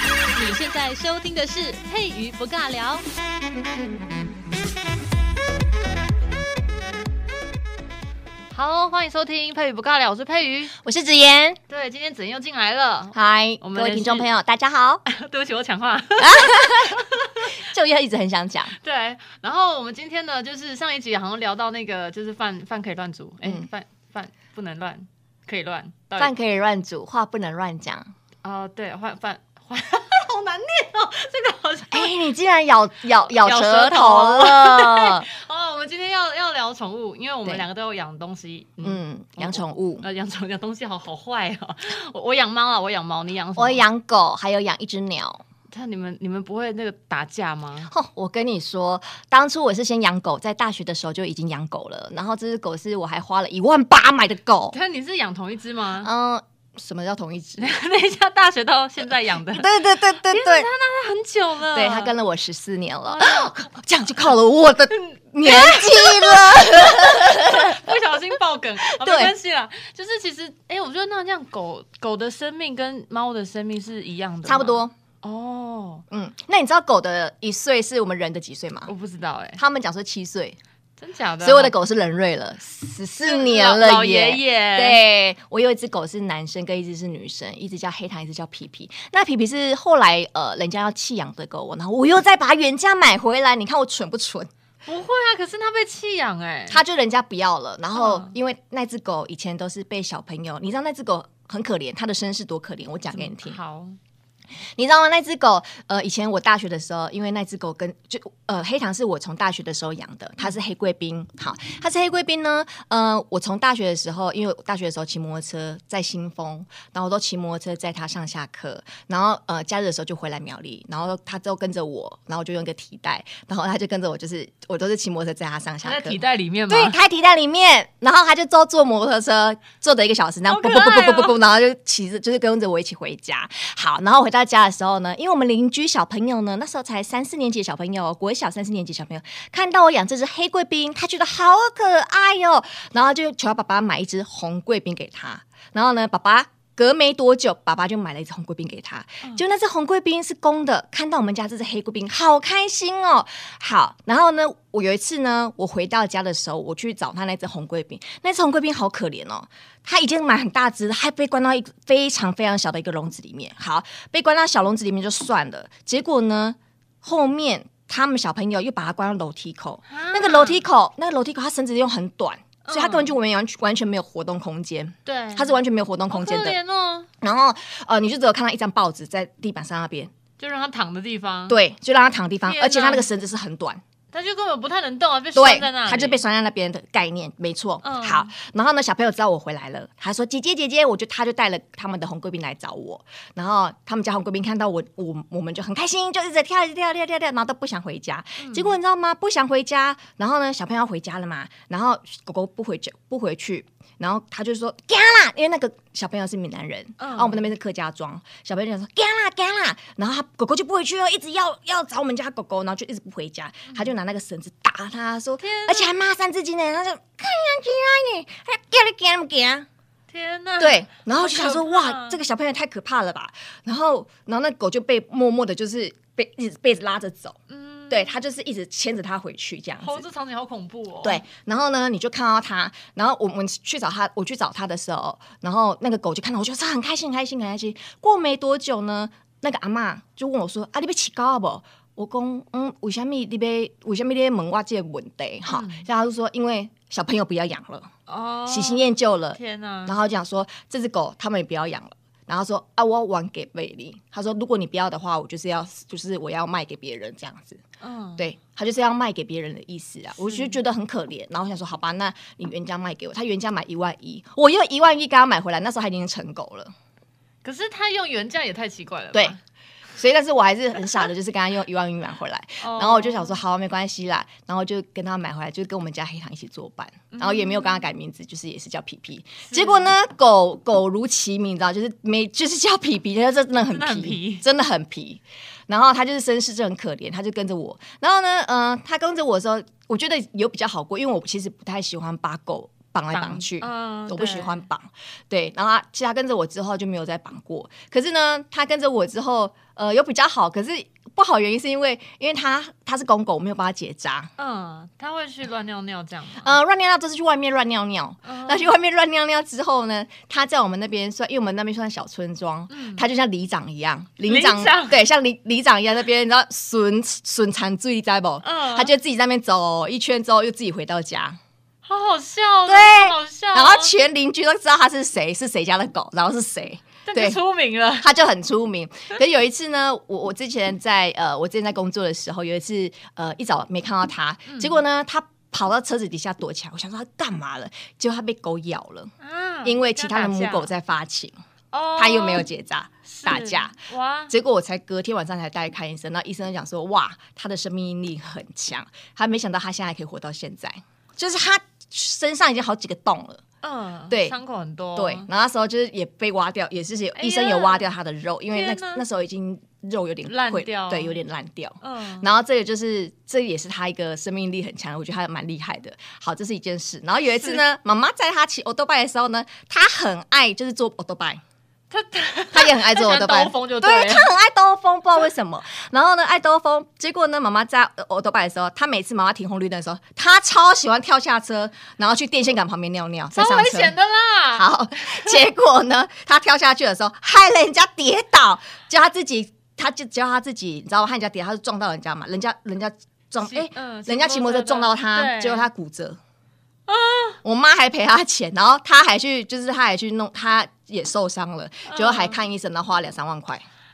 你现在收听的是《佩瑜不尬聊》。好，欢迎收听《佩瑜不尬聊》，我是佩瑜。我是子妍，对，今天子妍又进来了。嗨，哎我们各位的听是众朋友，大家好。 对不起，我抢话。 就要一直很想讲，对，然后我们今天呢，就是上一集好像聊到那个，就是饭饭可以乱煮，哎、嗯饭饭不能乱，可以乱。到底饭可以乱煮，话不能乱讲。啊、对，换饭换， 好难念哦，这个好 像。哎，你竟然咬咬咬咬舌舌头头 了！哦，我们今天要要聊宠物，因为我们对两个都有养东西。嗯，嗯，养宠物，呃，养宠养东西好好坏哦。我我养猫啊，我养猫，你养什么？我。养狗，还有养一只鸟。那你们你们不会那个打架吗？哦，我跟你说，当初我是先养狗，在大学的时候就已经养狗了。然后这只狗是我还花了一万八买的狗。但你是养同一只吗？嗯，什么叫同一只？那一下大学到现在养的 对对对对对，很久了。对它跟了我十四年了，这样就靠到了我的年纪了。 不小心爆梗，好没对关系啦。就是其实，哎、我觉得那这样狗狗的生命跟猫的生命是一样的吗，差不多，哦。嗯，那你知道狗的一岁是我们人的几岁吗我？不知道哎、他们讲说七岁，真假的？所以我的狗是人瑞了，十是四年老了老耶。爷爷，，对我有一只狗是男生，跟一只是女生，一只叫黑糖，一只叫皮皮。那皮皮是后来呃人家要弃养的狗，然后我又再把它原价买回来，你看我蠢不蠢？不会啊。可是它被弃养哎，它就人家不要了，然后嗯因为那只狗以前都是被小朋友，你知道那只狗很可怜，它的身世多可怜，我讲给你听。好，你知道吗？那只狗，呃，以前我大学的时候，因为那只狗跟就呃黑糖是我从大学的时候养的，它是黑贵宾。好，它是黑贵宾呢，呃，我从大学的时候，因为我大学的时候骑摩托车在新丰，然后我都骑摩托车载它上下课，然后呃假日的时候就回来苗栗，然后它都跟着我，然后我就用一个提袋，然后它就跟着我，就是我都是骑摩托车载它上它下在课提。袋里面吗？对，它在提袋里面，然后它就坐坐摩托车，坐的一个小时，然后好可不爱不哦不不不不，然后就骑着，就是跟着我一起回家。好，然后回到家的时候呢，因为我们邻居小朋友呢，那时候才三四年级的小朋友，哦国小三四年级小朋友，看到我养这只黑贵宾，他觉得好可爱哟、然后就求他爸爸买一只红贵宾给他。然后呢，爸爸。隔没多久，爸爸就买了一只红贵宾给他。嗯就那只红贵宾是公的，看到我们家这只黑贵宾，好开心哦。好，然后呢，我有一次呢，我回到家的时候，我去找他那只红贵宾，那只红贵宾好可怜哦，它已经买很大只了，还被关到一个非常非常小的一个笼子里面。好，被关到小笼子里面就算了，结果呢，后面他们小朋友又把它关到楼梯口，啊那个楼梯口，那个楼梯口，它绳子又很短。所以它嗯根本就完完完全没有活动空间，对，它是完全没有活动空间好可的。怜哦，然后呃，你就只有看到一张报纸在地板上那边，就让它躺的地方，，对，就让它躺的地嗯方天，哪而且它那个绳子是很短，它就根本不太能动啊，被对拴在那，里，它就被拴在那边的概念，没错。嗯好，然后呢，小朋友知道我回来了，他说姐姐姐姐，我就他就带了他们的红贵宾来找我，然后他们家红贵宾看到我，我我们就很开心，就一直跳一直跳跳跳跳，然后都不想回家。嗯结果你知道吗？不想回家，然后呢，小朋友要回家了嘛，然后狗狗不回去不回去，然后他就说干啦，因为那个小朋友是闽南人，嗯啊，我们那边是客家庄，小朋友就说干啦干啦，然后他狗狗就不回去哦，一直要要找我们家狗狗，然后就一直不回家，他就拿那个绳子打他，说嗯天，哪而且还骂三字经呢，他就看上去啊你，他叫你干不干？天哪，对，然后就想说嗯好可怕哇，这个小朋友也太可怕了吧，然后然后那狗就被默默的就是被一直被拉着走，嗯，对他就是一直牵着他回去这样猴子。子场景好恐怖哦，对，然后呢，你就看到他，然后我们去找他，我去找他的时候，然后那个狗就看到我，就说很开心，很开心，很开心。过没多久呢，那个阿嬷就问我说：“啊，你被起高了不？”我讲：“嗯，为什么你被为什么你在问我这个问题？”哈、嗯然后他就说：“因为小朋友不要养了，哦，喜新厌旧了。天哪，然后讲说这只狗他们也不要养了。然后说啊，我晚给贝利。他说，如果你不要的话，我就是要，就是我要卖给别人这样子。嗯，对他就是要卖给别人的意思啊，我就觉得很可怜，然后我想说好吧，那你原价卖给我，他原价买一万一，我用一万一给他买回来，那时候他已经成狗了，可是他用原价也太奇怪了吧，对，所以但是我还是很傻的，就是跟他用一万一买回来，哦然后我就想说好啊没关系啦，然后就跟他买回来，就跟我们家黑糖一起作伴，然后也没有跟他改名字，就是嗯也是叫皮皮，结果呢，狗狗如其名，你知道，就是没就是叫皮皮，它就真的很真的很皮真的很皮。然后他就是身世就很可怜，他就跟着我。然后呢，嗯、呃，他跟着我的时候，我觉得有比较好过，因为我其实不太喜欢把狗绑来绑去，嗯我不喜欢绑。对，然后他其实他跟着我之后就没有再绑过。可是呢，他跟着我之后，呃，有比较好，可是不好原因是因为因为他他是公狗，我没有帮他结扎。嗯，他会去乱尿尿这样吗？呃，乱尿尿都是去外面乱尿尿，嗯那去外面乱尿尿之后呢，他在我们那边算，因为我们那边算小村庄，他就像里长一样，里长嗯里长对，像里里长一样那边，你知道损损残醉，你知道不？嗯他就自己在那边走一圈之后，又自己回到家，好好笑，对真的好笑哦。然后全邻居都知道他是谁，是谁家的狗，然后是谁。但对就出名了，他就很出名。可是有一次呢，我我之前在呃，我之前在工作的时候，有一次呃一早没看到他，嗯结果呢他。跑到车子底下躲起来，我想说他干嘛了？结果他被狗咬了，啊嗯因为其他的母狗，在发情，他又没有结扎，打架。哦哇，结果我才隔天晚上才带去看医生，那医生就讲说，哇，他的生命力很强，他没想到他现在还可以活到现在，就是他身上已经好几个洞了。嗯，对伤口很多，对，然后那时候就是也被挖掉，也是有哎呀医生有挖掉他的肉，因为那天哪那时候已经肉有点烂溃掉对，有点烂掉。嗯，然后这个就是，这也是他一个生命力很强，我觉得他蛮厉害的。好，这是一件事。然后有一次呢，妈妈载他骑 o 多拜的时候呢，他很爱就是坐 o 多拜，他他 他也很爱坐 o 他喜欢多拜，兜风就对对了他很爱兜风，不知道为什么。然后呢，爱兜风，结果呢，妈妈在呃 o 多拜的时候，他每次妈妈停红绿灯的时候，他超喜欢跳下车，然后去电线杆旁边尿尿，再超上危车险。的啦，好，啊 结果呢，他跳下去的时候害人家跌倒，叫他自己，他就叫他自己，你知道吗？害人家跌倒，他是撞到人家嘛，人家人家撞，骑，哎、嗯人家骑摩托车撞到他，对结果他骨折。我妈还赔他钱，然后他还去，就是他还去弄，他也受伤了，结果还看医生，然后花了两三万块。